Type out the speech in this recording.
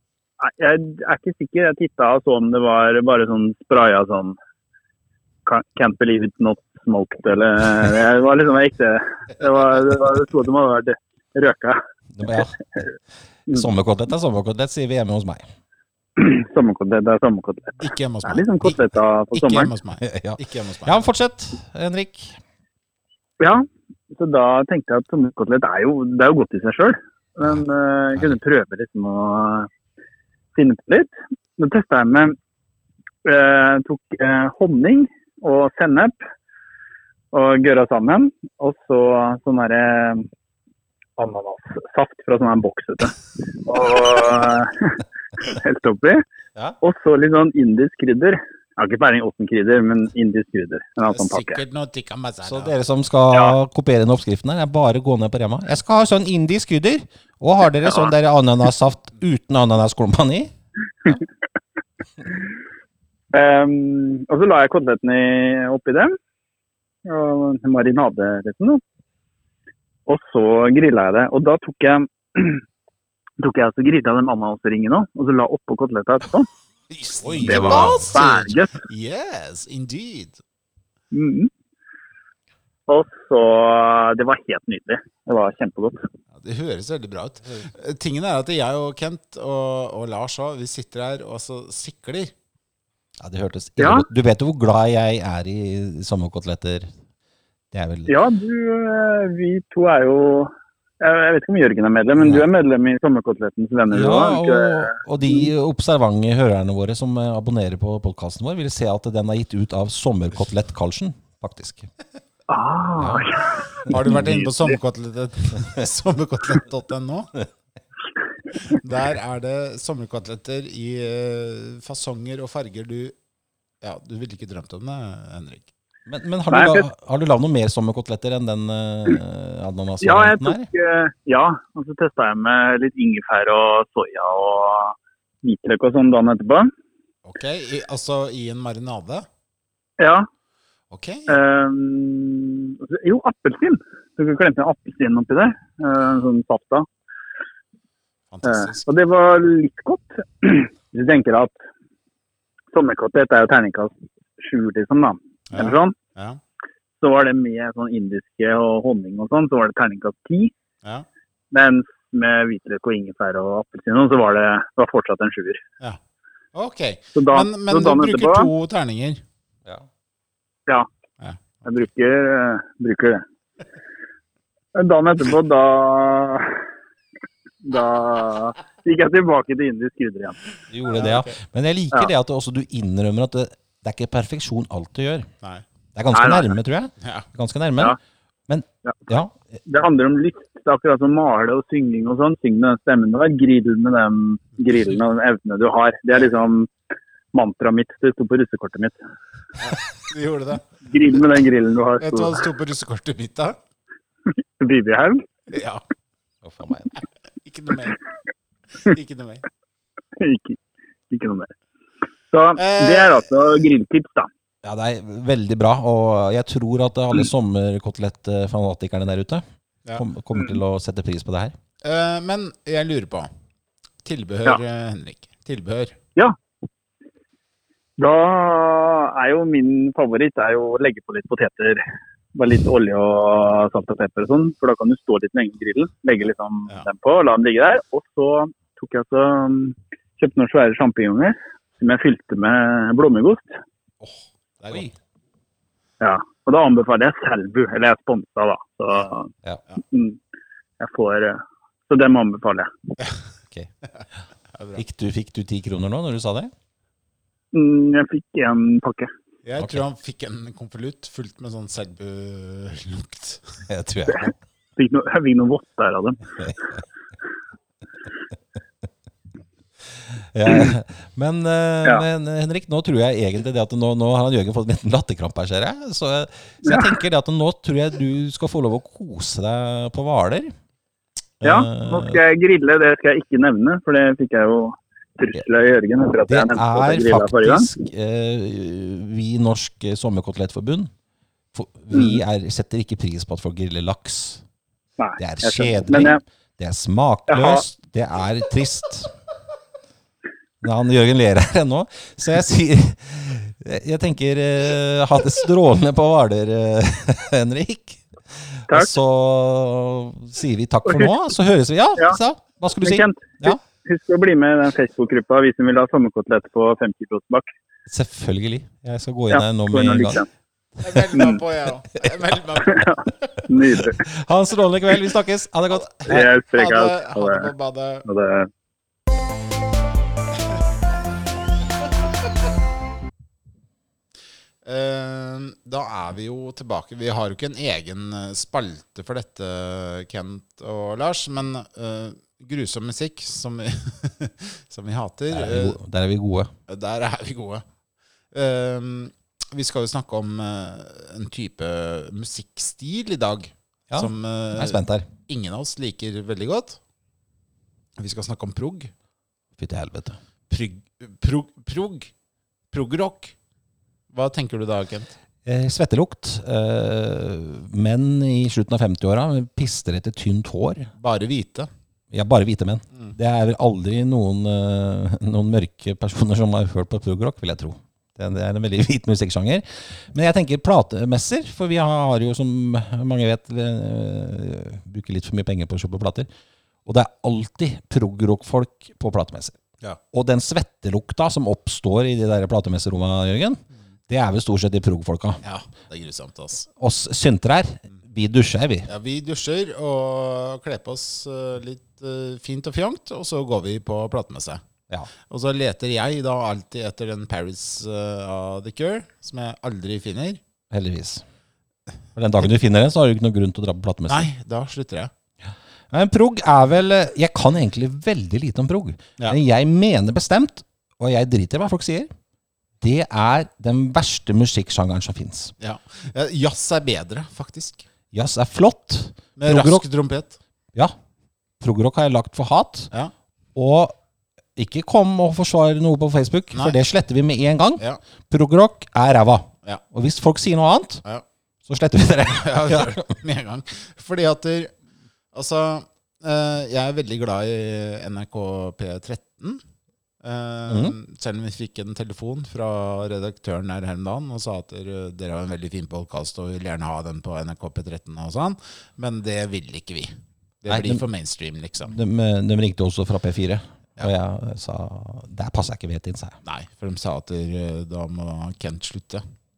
Nei, Jeg er ikke sikker. Jeg titta og så om det var bare sånn spraya sånn "Ca- Can't believe it's not smoked, eller Det var liksom ekte Det var, det var det sto at de hadde vært røka. Det var- Ja. Mm. Sommerkotelett er sommerkotelett, sier vi hjemme hos meg. Sommerkotelett det er sommerkotelett. Ikke hjemme hos Det meg. er liksom Ik- koteletta på Ikke sommeren. hjemme hos meg. Ja, Ikke hjemme hos meg. ja men fortsett, Henrik. Ja, så da tenkte jeg at sommerkotelett er jo, det er jo godt i seg sjøl. Men eh, jeg kunne prøve liksom å finne på litt. Nå testa jeg med eh, Tok eh, honning og sennep og gørra sammen. Og så sånn derre ananassaft fra sånn her boks, vet du. Og helt oppi. Ja. Og så litt sånn indisk krydder. Jeg har ikke peiling åssen krydder, men indisk krydder. En annen sånn pakke. Sikkert noe tikka masala. Så dere som skal Ja. kopiere den oppskriften her, er bare å gå ned på Rema. Jeg skal ha sånn indisk krydder. Og har dere sånn der ananassaft uten ananasklumpene i? Ehm, og så la jeg kotelettene i- oppi dem. Og marinade, liksom. Da. Og så grilla jeg det. Og da tok jeg tok jeg altså grilla de ananasringene òg, og så la oppå kotelettene etterpå. Oi, Det var basert. ferdig. Yes, indeed. Mhm. Og så Det var helt nydelig. Det var kjempegodt. Ja, det høres veldig bra ut. Eh, Tingen er at jeg og Kent og, og Lars òg, vi sitter her og så sikler. Ja, det hørtes Ja. ille ut. Du vet jo hvor glad jeg er i sommerkoteletter. Det er vel Ja, du, eh, vi to er jo Jeg jeg vet ikke om Jørgen er medlem, men Nei. du er medlem i Sommerkotelettens venner? du Ja, også, er du ikke det? og, og de observante hørerne våre som eh, abonnerer på podkasten vår, vil se at den er gitt ut av Sommerkotelett Karlsen, faktisk. ah, Har du vært inne på sommerkoteletter- sommerkotelett.no? Der er det sommerkoteletter i eh, fasonger og farger du Ja, du ville ikke drømt om det, Henrik. Men, men har, Nei, du jeg la, har du lagd noe mer sommerkoteletter enn den uh, Ja, jeg ananasvarianten her? tok, eh, ja, og så testa jeg med litt ingefær og soya og hvitløk og sånn dagen etterpå. Ok, I, Altså i en marinade? Ja. Ok. Eh, ehm, og så- jo, appelsin. Du kan klemme en appelsin oppi der. eh, Sånn saft av. Eh, Fantastisk. Og det var litt godt. Hvis du tenker at sommerkotelett er jo terningkast sju, liksom, da. Eller Ja, sånn. ja, Så var det med sånn indiske og honning og sånn, så var det terningkast ti. ja. Mens med hvitløk og ingefær og appelsin og sånn, så var det, det var fortsatt en sjuer. Ok. Så da, Men, så men du dagen bruker etterpå- to terninger. Ja. Jeg bruker, eh, bruker det. Dagen etterpå, da Da gikk jeg tilbake til indisk krydder igjen. Du gjorde Ja, det, ja. ok. Men jeg liker Ja. det at du, også, du innrømmer at det, det er ikke perfeksjon alt du gjør. Nei. Det er ganske Nei, nei. nærme, tror jeg. Ja. Ganske nærme. Ja. Men Ja. ja, Det handler om lyst. Det er akkurat som male og synging og sånn. Syng med den stemmen du har. Grill med den grillen og den evnen du har. Det er liksom mantraet mitt. Det sto på russekortet mitt. Du gjorde det. Grill med den grillen du har. Vet du hva det sto på russekortet mitt, da? sto Bibihaug. Ja. Å, faen meg. Ikke noe mer. Ikke noe mer. Ikke, ikke noe mer. Så Eh, det er altså grilltips, da. ja, det er veldig bra. Og jeg tror at alle sommerkotelettfanatikerne der ute Ja. kom, kommer til å sette pris på det her. Eh, men jeg lurer på Tilbehør, eh, Henrik. Tilbehør. Da er jo min favoritt er jo å legge på litt poteter. Bare litt olje og salt og pepper og sånn, for da kan du stå litt lenge i grillen. Legge liksom Ja. den på, la den ligge der. Og så tok jeg så um, kjøpte noen svære sjampinjonger som jeg fylte med blåmuggost. Det er Oi. godt. Og da anbefaler jeg Selbu, eller jeg er sponsa, da. Så, Ja. mm, jeg får, eh, så dem anbefaler jeg. Fikk, du, fikk du ti kroner nå når du sa det? Mm, jeg fikk én pakke. Jeg Ok. tror han fikk en konvolutt fullt med sånn selbu-lukt. Jeg tror jeg. Fikk noe, jeg fikk noen votter av dem. Ja. Men, eh, Ja. men Henrik, nå tror jeg egentlig det at nå, nå har han Jørgen fått en liten latterkrampe her, ser jeg. Så, så jeg tenker det at nå tror jeg du skal få lov å kose deg på Hvaler. Ja, Eh, nå skal jeg grille, det skal jeg ikke nevne, for det fikk jeg jo trussel av Jørgen etter Det at jeg nevnte at jeg er grilla forrige gang. faktisk eh, Vi i Norsk Sommerkotelettforbund for, Vi er, setter ikke pris på at folk griller laks. Nei, Det er jeg skjønner. kjedelig. Men eh, jeg, Det er smakløst. Det er trist. Ja, Han Jørgen ler her ennå, så jeg sier Jeg tenker eh, ha det strålende på Hvaler, eh, Henrik. Og Takk. så sier vi takk for nå, så høres vi. Ja, Ja. sa Hva skulle men du si? Kent, Ja. husk å bli med i den Facebook-gruppa hvis du vil ha sommerkotelett på 50 bak. Selvfølgelig. Jeg skal gå inn Ja, her nå gå med inn og en lik gang. den. Jeg melder meg på, jeg òg. Jeg melder meg på. Nydelig. Ha en strålende kveld. Vi snakkes. Ha det godt. Jeg er Ha det, streka ha det på ut. badet. Ha det. Eh, Da er vi jo tilbake. Vi har jo ikke en egen eh, spalte for dette, Kent og Lars, men eh, grusom musikk, som vi, som vi hater, Der er vi gode. Der er vi gode. eh, der er vi gode. Eh, vi skal jo snakke om eh, en type musikkstil i dag Ja, som eh, Jeg er spent her. ingen av oss liker veldig godt. Vi skal snakke om prog. Fy til helvete. Prog, prog, prog, prog-rock. Hva tenker du da, Kent? Eh, Svettelukt. Eh, menn i slutten av 50-åra med pister etter tynt hår. Bare hvite. Ja, bare hvite menn. Mm. Det er vel aldri noen, eh, noen mørke personer som har hørt på progrock, vil jeg tro. Det det er en veldig hvit musikksjanger. Men jeg tenker platemesser, for vi har jo, som mange vet, eh, bruker litt for mye penger på å kjøpe plater. Og det er alltid progrock-folk på platemesser. Ja. Og den svettelukta som oppstår i de der platemesseromma, Jørgen, det er vel stort sett de prog-folka. Ja, det er grusomt, ass. Oss syntere her, vi dusjer, vi. Ja, vi dusjer og kler på oss eh, litt eh, fint og fjongt, og så går vi på platemesse. Ja. Og så leter jeg da alltid etter den Paris eh, av The Cure, som jeg aldri finner. Heldigvis. For den dagen du finner den, så har du ikke noen grunn til å dra på platemesse. Nei, da slutter jeg. Men prog er vel eh, Jeg kan egentlig veldig lite om prog. Ja. Men jeg mener bestemt, og jeg driter i hva folk sier, det er den verste musikksjangeren som fins. Ja. Eh, Jazz er bedre, faktisk. Jazz er flott. Med Prog-rock. rask trompet. Ja. Progrock har jeg lagt for hat. Ja. Og ikke kom og forsvar noe på Facebook, Nei. for det sletter vi med en gang. Ja. Progrock er ræva. Ja. Og hvis folk sier noe annet, Ja. så sletter vi det. Ja, vi gjør det med en gang. Fordi at der, Altså, eh, jeg er veldig glad i NRK P13. Eh, Mhm. Selv om vi fikk en telefon fra redaktøren her her om dagen og sa at dere, dere har en veldig fin podkast og vil gjerne ha den på NRK P13, og sånn, men det vil ikke vi. Det Nei, blir men- for mainstream, liksom. De, eh, de ringte også fra P4, og jeg eh, sa Der passer jeg ikke vet inn, sa jeg. Nei, for de sa at eh, da må Kent slutte.